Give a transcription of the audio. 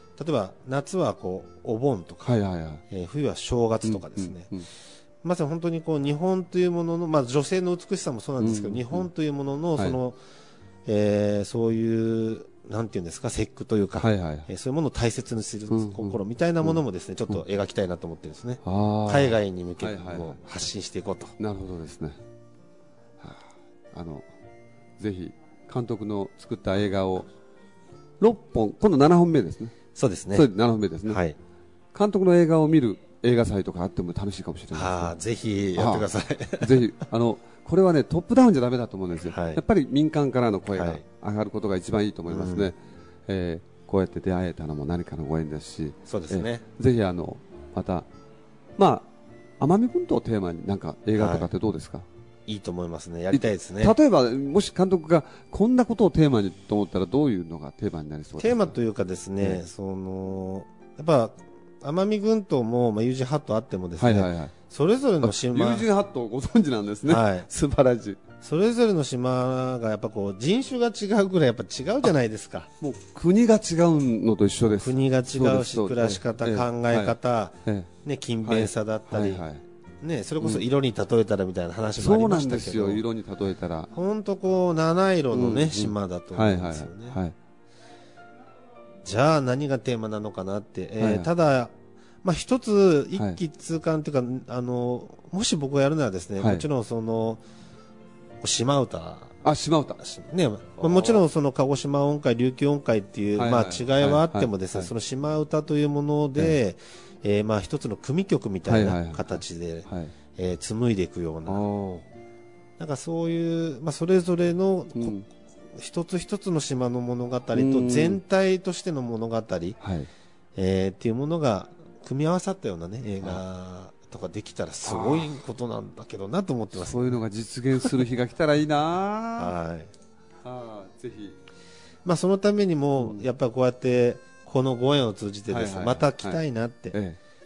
例えば夏はこうお盆とか、はいはいはい、えー、冬は正月とかですね、うんうんうん、まさに本当にこう日本というものの、まあ、女性の美しさもそうなんですけど、うんうん、日本というもののその、はい、えー、そういうなんていうんですか節句というか、はいはい、えー、そういうものを大切にする心みたいなものもですね、ちょっと描きたいなと思ってですね、海外に向けても発信していこうと、はいはい、なるほどですね、はあ、あのぜひ監督の作った映画を6本今度7本目ですね。そうですね。それ7本目ですね。はい。監督の映画を見る映画祭とかあっても楽しいかもしれない、ね、あぜひやってください。ぜひ、あの、これはね、トップダウンじゃだめだと思うんですよ、はい、やっぱり民間からの声が上がることが一番いいと思いますね。はい、えー、こうやって出会えたのも何かのご縁ですし、そうですね。ぜひ、あの、また、まあ、奄美群島をテーマになんか映画とかってどうですか、はいいいと思いますね。やりたいですね。例えば、もし監督がこんなことをテーマにと思ったら、どういうのがテーマになりそうですか？テーマというかですね、その、やっぱ、奄美群島も、まあ、友人ハットあってもですね、はいはいはい、それぞれの島。友人ハットご存知なんですね。はい。素晴らしい。それぞれの島がやっぱこう人種が違うぐらいやっぱ違うじゃないですか。もう国が違うのと一緒です。国が違うし、暮らし方、考え方、ね、勤勉さだったり、はいはいはいね、それこそ色に例えたらみたいな話もありましたけど、そうなんですよ色に例えたら本当こう七色のね、うん、島だと思うんですよね、はいはいはい、じゃあ何がテーマなのかなって、えー、はい。はい、ただ、まあ、一つ一気通貫というか、はい、あのもし僕がやるならですね、もちろんその島唄あ島唄ね、まあ、もちろんその鹿児島音階琉球音階っていう、まあ、違いはあってもですね、その島唄というもので、えー、まあ一つの組曲みたいな形で、はい。えー、紡いでいくような。なんかそういう、まあ、それぞれの、うん、一つ一つの島の物語と全体としての物語、はい。えー、っていうものが組み合わさったような、ね、映画とかできたらすごいことなんだけどなと思ってます、ね、そういうのが実現する日が来たらいいな。はい。あぜひ、まあ、そのためにも、やっぱりこうやってこのご縁を通じてです、ねまた来たいなって、ええ